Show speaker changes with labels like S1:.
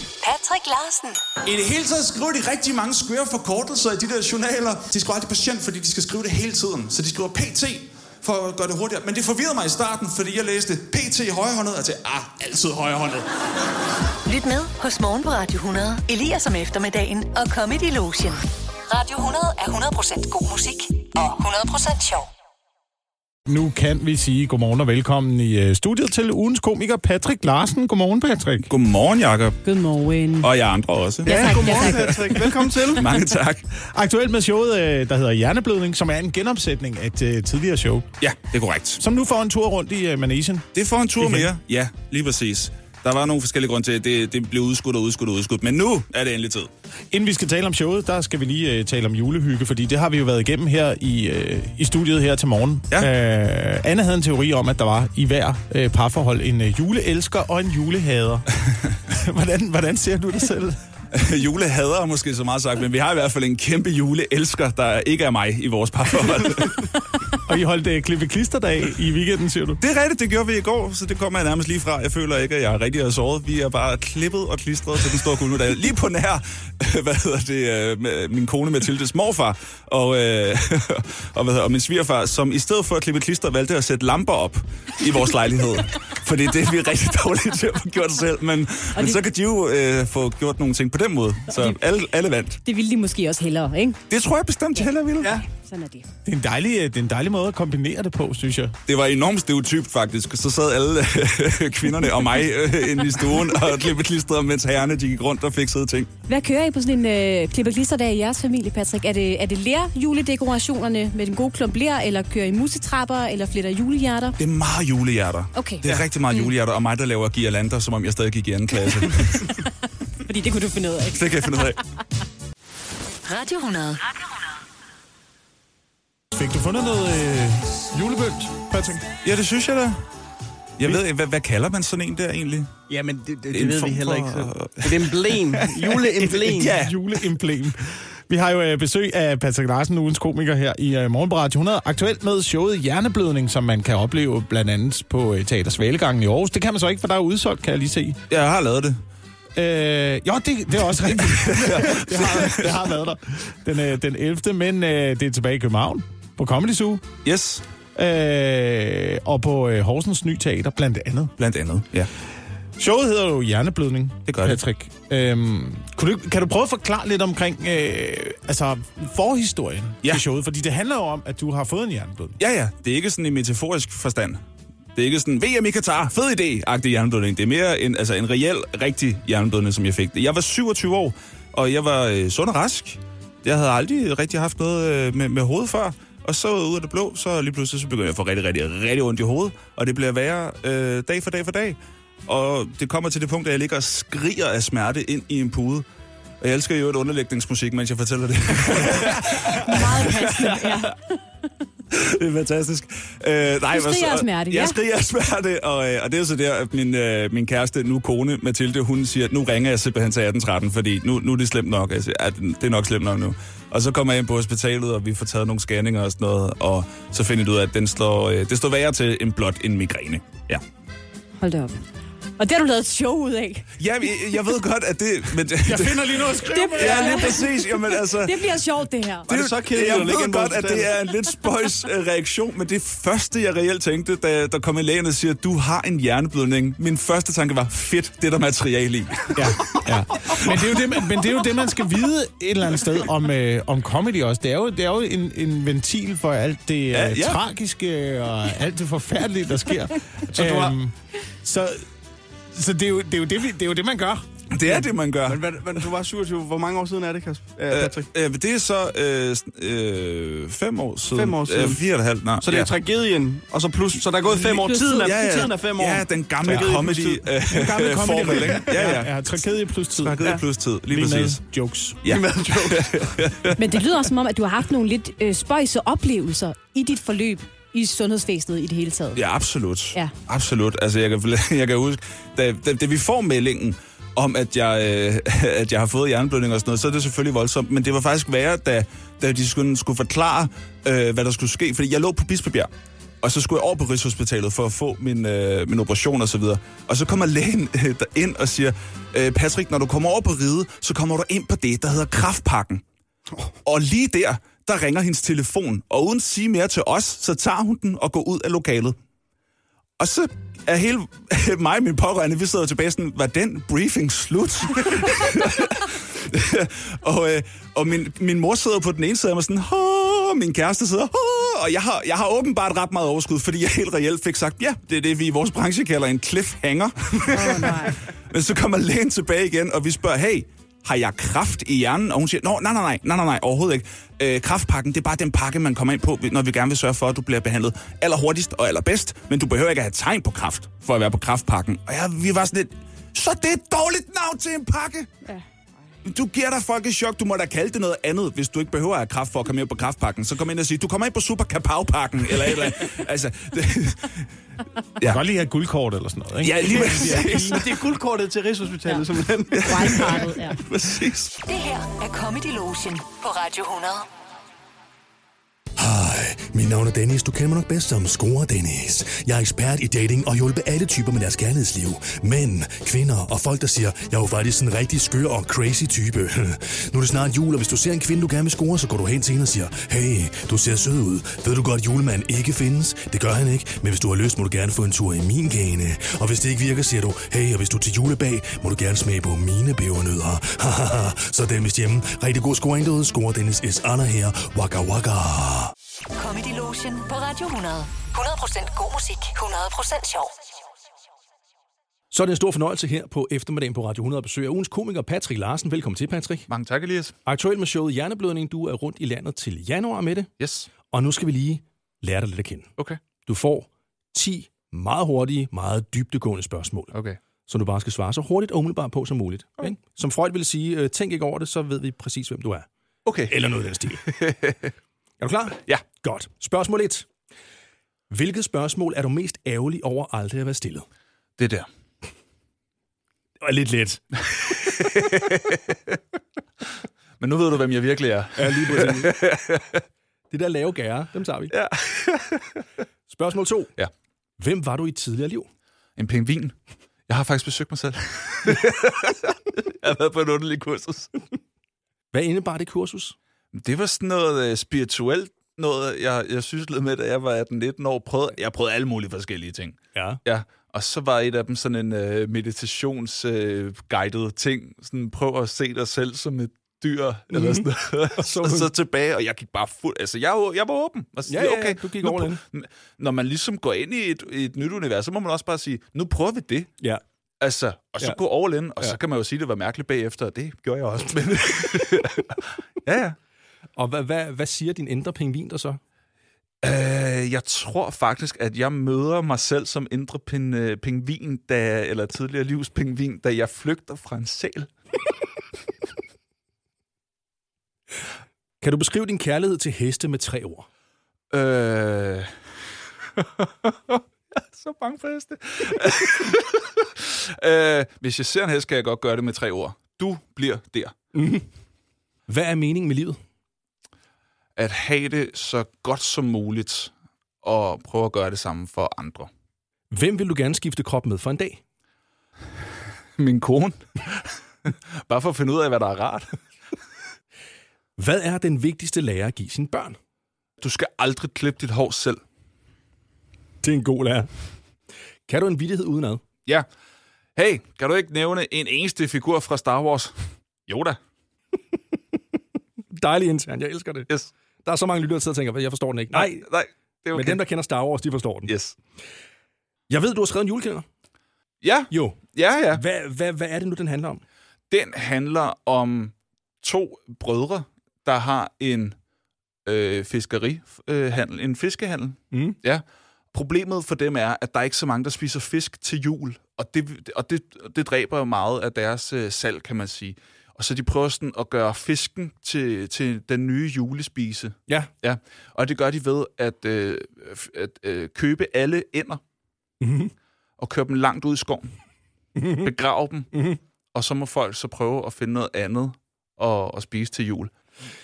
S1: Patrick Larsen.
S2: I det hele taget skriver de rigtig mange skøre forkortelser i de der journaler. De skriver altid patient, fordi de skal skrive det hele tiden. Så de skriver PT for at gøre det hurtigere. Men det forvirrede mig i starten, fordi jeg læste PT i højrehåndet, og tænkte, ah, altid højrehåndet.
S1: Lyt med hos Morgen på Radio 100. Elias om eftermiddagen og Comedy Lotion. Radio 100 er 100% god musik og 100% sjov.
S3: Nu kan vi sige godmorgen og velkommen i øh, studiet til ugens komiker Patrick Larsen. Godmorgen, Patrick.
S2: Godmorgen, Jacob.
S4: Godmorgen.
S2: Og jeg andre også.
S4: Ja, tak,
S3: godmorgen,
S4: ja, tak.
S3: Patrick. Velkommen til.
S2: Mange tak.
S3: Aktuelt med showet, øh, der hedder Hjerneblødning, som er en genopsætning af et øh, tidligere show,
S2: Ja, det er korrekt.
S3: som nu får en tur rundt i Manesien.
S2: Det får en tur mere. Ja, lige præcis. Der var nogle forskellige grunde til, at det, det blev udskudt og udskudt og udskudt. Men nu er det endelig tid.
S3: Inden vi skal tale om showet, der skal vi lige øh, tale om julehygge, fordi det har vi jo været igennem her i, øh, i studiet her til morgen.
S2: Ja.
S3: Øh, Anne havde en teori om, at der var i hver øh, parforhold en øh, juleelsker og en julehader. hvordan, hvordan ser du det selv?
S2: Julehader måske så meget sagt, men vi har i hvert fald en kæmpe juleelsker, der ikke er mig i vores parforhold.
S3: Og I holdt øh, klippe klisterdag i weekenden, siger du?
S2: Det er rigtigt, det gjorde vi i går, så det kommer jeg nærmest lige fra. Jeg føler ikke, at jeg er rigtig har såret. Vi er bare klippet og klistret til den store guldmedalje. Lige på nær, hvad hedder det, øh, med min kone Mathildes morfar og, øh, og, hvad hedder, og min svigerfar, som i stedet for at klippe klister, valgte at sætte lamper op i vores lejlighed. Fordi det er vi rigtig dårlige til at få gjort selv. Men, men
S4: de-
S2: så kan de jo øh, få gjort nogle ting på den måde. Så
S4: de-
S2: alle, alle vandt.
S4: Det ville de måske også hellere, ikke?
S2: Det tror jeg bestemt, de heller ville. Ja.
S4: Sådan er det.
S3: Det er en dejlig, øh, det er en dejlig måde at kombinere det på, synes jeg.
S2: Det var enormt stereotypt faktisk. Så sad alle kvinderne og mig øh, inde i stuen og klippede klistret, mens herrerne de gik rundt og fik sidde ting.
S4: Hvad kører I på sådan en øh, klippeklisterdag i jeres familie, Patrick? Er det, er det lær juledekorationerne med den gode klump ler, eller kører I musetrapper, eller fletter julehjerter?
S2: Det er meget julehjerter.
S4: Okay.
S2: Det er
S4: Ja.
S2: rigtig meget julehjerter, og mig, der laver guirlander, som om jeg stadig gik i anden klasse. det
S4: Fordi det kunne du finde ud af, ikke?
S2: kan jeg finde ud af.
S1: Radio 100.
S3: Fik du fundet noget øh, julebønt, Patrick?
S2: Ja, det synes jeg da. Jeg ved ikke, hvad, hvad kalder man sådan en der egentlig?
S5: Jamen, det, det,
S2: En
S5: det ved vi heller ikke. Så. Et emblem. Juleemblem.
S2: Ja.
S3: Juleemblem. Vi har jo øh, besøg af Patrick Larsen, ugens komiker her i øh, Morgen på Radio 100. Aktuelt med showet Hjerneblødning, som man kan opleve blandt andet på øh, Teater Svalegangen i Aarhus. Det kan man så ikke, for der er udsolgt, kan jeg lige se.
S2: Jeg har lavet det.
S3: Øh, jo, det, det er også rigtigt. det, har, det har været der. Den, den 11. Men øh, det er tilbage i København på Comedy Zoo.
S2: Yes,
S3: Øh, og på øh, Horsens Ny Teater, blandt andet.
S2: blandt andet. Ja.
S3: Showet hedder jo Hjerneblødning,
S2: Det gør det.
S3: Patrick. Øhm, kunne du, kan du prøve at forklare lidt omkring øh, altså, forhistorien
S2: Ja.
S3: til showet? Fordi det handler jo om, at du har fået en hjerneblødning.
S2: Ja, ja. Det er ikke sådan i metaforisk forstand. Det er ikke sådan, VM i Katar, fed idé-agtig hjerneblødning. Det er mere en, altså en reel, rigtig hjerneblødning, som jeg fik. Jeg var 27 år, og jeg var øh, sund og rask. Jeg havde aldrig rigtig haft noget øh, med, med hovedet før. Og så ud af det blå, så lige pludselig så begynder jeg at få rigtig, rigtig, rigtig ondt i hovedet. Og det bliver værre øh, dag for dag for dag. Og det kommer til det punkt, at jeg ligger og skriger af smerte ind i en pude. Og jeg elsker jo et underlægningsmusik, mens jeg fortæller det.
S4: Meget passende, ja.
S2: Det er fantastisk. Øh, nej,
S4: Du skriger af smerte,
S2: Jeg
S4: ja.
S2: skriger af smerte, og, øh, og det er jo så der, at min, øh, min kæreste, nu kone Mathilde, hun siger, at nu ringer jeg simpelthen til 1813, fordi nu, nu er det slemt nok. Jeg siger, at det er nok slemt nok nu. Og så kommer jeg ind på hospitalet, og vi får taget nogle scanninger og sådan noget, og så finder jeg ud af, at den slår, øh, det står værre til en blot en migræne. Ja.
S4: Hold da op. Og det har du lavet et show ud af.
S2: Ja, jeg, jeg ved godt, at det... Men det,
S3: Jeg finder lige noget at skrive
S4: Det-
S3: med.
S2: Ja, lige præcis. Jamen, altså,
S4: Det bliver sjovt, det her.
S5: Var det så kedeligt
S2: jeg
S5: ligge
S2: ved godt, at det er en lidt spøjs øh, reaktion, men det første, jeg reelt tænkte, da der kom en lægen og siger, du har en hjerneblødning. Min første tanke var, fedt, det er der materiale i.
S3: Ja, ja. Men, det er jo det, man, men det er jo det, man skal vide et eller andet sted om, øh, om comedy også. Det er jo, det er jo en, en ventil for alt det øh,
S2: Ja, ja.
S3: tragiske og alt det forfærdelige, der sker.
S5: Så du har-
S3: Øhm, så, så det, er jo, det, er jo det, vi- det er jo det, man gør.
S2: Det er det, man gør.
S5: Men hvad, hvad, du var 27. Hvor mange år siden er det, Kasper? Øh, Patrick?
S2: Øh, det er så øh, øh, fem år siden.
S5: Fem år siden.
S2: Øh, fire og et halvt, nej.
S5: Så det er tragedien, og så plus, så der er gået fem år. Tiden er,
S2: ja, ja.
S5: tiden er fem år.
S2: Ja, den gamle
S5: Tragedie
S2: comedy, øh,
S3: Den gamle comedy
S2: formel, ikke? Ja, ja.
S3: ja. Tragedie plus tid.
S2: Tragedie plus tid, lige,
S3: Lige med
S2: præcis.
S3: jokes.
S2: Ja.
S5: Lige jokes.
S4: Men det lyder også som om, at du har haft nogle lidt øh, spøjse oplevelser i dit forløb i sundhedsvæsenet i det hele taget.
S2: Ja, absolut.
S4: Ja.
S2: Absolut. Altså, jeg kan, jeg kan huske, da, da, da vi får meldingen om, at jeg, øh, at jeg har fået hjerneblødning og sådan noget, så er det selvfølgelig voldsomt. Men det var faktisk værre, da, da de skulle, skulle forklare, øh, hvad der skulle ske. Fordi jeg lå på Bispebjerg Og så skulle jeg over på Rigshospitalet for at få min, øh, min operation og så videre. Og så kommer lægen øh, ind og siger, øh, Patrick, når du kommer over på ride, så kommer du ind på det, der hedder kraftpakken. Og lige der, der ringer hendes telefon, og uden at sige mere til os, så tager hun den og går ud af lokalet. Og så er hele mig og min pårørende, vi sidder tilbage sådan, var den briefing slut? og øh, og min, min mor sidder på den ene side af mig sådan, Åh! min kæreste sidder, Åh! og jeg har, jeg har åbenbart ret meget overskud, fordi jeg helt reelt fik sagt, ja, det er det, vi i vores branche kalder en cliffhanger.
S4: Åh, nej.
S2: Men så kommer lægen tilbage igen, og vi spørger, hey, har jeg kraft i hjernen? Og hun siger, Nå, nej, nej, nej, nej, nej, nej, overhovedet ikke. Øh, kraftpakken, det er bare den pakke, man kommer ind på, når vi gerne vil sørge for, at du bliver behandlet allerhurtigst og allerbedst, men du behøver ikke at have tegn på kraft, for at være på kraftpakken. Og jeg, vi var sådan lidt, så det er et dårligt navn til en pakke.
S4: Ja.
S2: Du giver dig et chok. Du må da kalde det noget andet, hvis du ikke behøver at have kraft for at komme ind på kraftpakken. Så kom ind og sige, du kommer ind på Super Kapau-pakken, eller et eller andet. Altså, det,
S3: Jeg kan godt lige have guldkort eller sådan noget, ikke?
S2: ja, lige præcis.
S5: Det er guldkortet til Rigshospitalet, ja. simpelthen.
S4: Wildcardet, ja.
S2: præcis.
S1: Det her er Comedy Lotion på Radio 100.
S6: Hej, mit navn er Dennis. Du kender mig nok bedst som Score Dennis. Jeg er ekspert i dating og hjælper alle typer med deres kærlighedsliv. Mænd, kvinder og folk, der siger, jeg er jo faktisk en rigtig skør og crazy type. nu er det snart jul, og hvis du ser en kvinde, du gerne vil score, så går du hen til hende og siger, hey, du ser sød ud. Ved du godt, at julemanden ikke findes? Det gør han ikke, men hvis du har lyst, må du gerne få en tur i min gane. Og hvis det ikke virker, siger du, hey, og hvis du er til julebag, må du gerne smage på mine pebernødder. så Dennis hjemme. Rigtig god scoring derude. Score Dennis S. Anna her. Waka waka.
S1: Comedy Lotion på Radio 100. 100% god musik, 100% sjov.
S7: Så er det en stor fornøjelse her på eftermiddagen på Radio 100 at besøge ugens komiker Patrick Larsen. Velkommen til, Patrick.
S2: Mange tak, Elias.
S7: Aktuelt med showet Hjerneblødning. Du er rundt i landet til januar med det.
S2: Yes.
S7: Og nu skal vi lige lære dig lidt at kende.
S2: Okay.
S7: Du får 10 meget hurtige, meget dybdegående spørgsmål,
S2: Okay.
S7: som du bare skal svare så hurtigt og umiddelbart på som muligt. Okay. Som Freud ville sige, øh, tænk ikke over det, så ved vi præcis, hvem du er.
S2: Okay.
S7: Eller noget i den stil. er du klar?
S2: Ja.
S7: Godt. Spørgsmål 1. Hvilket spørgsmål er du mest ærgerlig over aldrig at være stillet?
S2: Det der.
S7: Det var lidt let.
S2: Men nu ved du, hvem jeg virkelig er.
S7: Ja, lige præcis. Det der lave gære, dem tager vi.
S2: Ja.
S7: Spørgsmål 2.
S2: Ja.
S7: Hvem var du i et tidligere liv?
S2: En pingvin. Jeg har faktisk besøgt mig selv. jeg har været på en underlig kursus.
S7: Hvad indebar det kursus?
S2: Det var sådan noget uh, spirituelt noget, jeg, jeg synes lidt med, da jeg var 18-19 år. Prøvede, jeg prøvede alle mulige forskellige ting.
S7: Ja.
S2: Ja, og så var et af dem sådan en meditationsguided uh, guided ting. Sådan, prøv at se dig selv som et dyr, mm. eller sådan noget. og så, så tilbage, og jeg gik bare fuld... Altså, jeg, var- jeg var åben. Og så,
S7: Ja, ja, ja, du gik
S2: nu prø- Når man ligesom går ind i et, i et nyt univers, så må man også bare sige, nu prøver vi det.
S7: Ja.
S2: Altså, og så
S7: Ja.
S2: gå all in, og
S7: Ja.
S2: så kan man jo sige, det var mærkeligt bagefter, og det gjorde jeg også. Men ja, ja.
S7: Og hvad, hvad, hvad siger din indre pingvin der så?
S2: Øh, jeg tror faktisk, at jeg møder mig selv som indre pin, øh, pingvin, da, eller tidligere livspingvin, da jeg flygter fra en sæl.
S7: Kan du beskrive din kærlighed til heste med tre ord?
S2: Øh... jeg er så bange for heste. øh, hvis jeg ser en hest, kan jeg godt gøre det med tre ord. Du bliver der.
S7: Hvad er meningen med livet?
S2: At have det så godt som muligt, og prøve at gøre det samme for andre.
S7: Hvem vil du gerne skifte krop med for en dag?
S2: Min kone. Bare for at finde ud af, hvad der er rart.
S7: Hvad er den vigtigste lærer at give sine børn?
S2: Du skal aldrig klippe dit hår selv.
S7: Det er en god lærer. Kan du en vittighed udenad?
S2: Ja. Hey, kan du ikke nævne en eneste figur fra Star Wars? Yoda.
S7: Dejlig intern, jeg elsker det.
S2: Yes.
S7: Der er så mange lyttere, der tænker, jeg forstår den ikke. Nej,
S2: nej, det er okay.
S7: men dem, der kender Star Wars, de forstår den.
S2: Yes.
S7: Jeg ved, du har skrevet en julekalender.
S2: Ja,
S7: Jo.
S2: ja, ja.
S7: Hvad, hvad, hvad er det nu, den handler om?
S2: Den handler om to brødre, der har en øh, fiskerihandel, en fiskehandel.
S7: Mm.
S2: Ja. Problemet for dem er, at der er ikke så mange, der spiser fisk til jul, og det, og det, det dræber jo meget af deres øh, salg, kan man sige. Og så de prøver sådan at gøre fisken til, til den nye julespise.
S7: Ja.
S2: Ja, og det gør de ved at, øh, at øh, købe alle ender
S7: Mm-hmm.
S2: og køre dem langt ud i skoven. Begrave dem,
S7: Mhm.
S2: og så må folk så prøve at finde noget andet og, og spise til jul.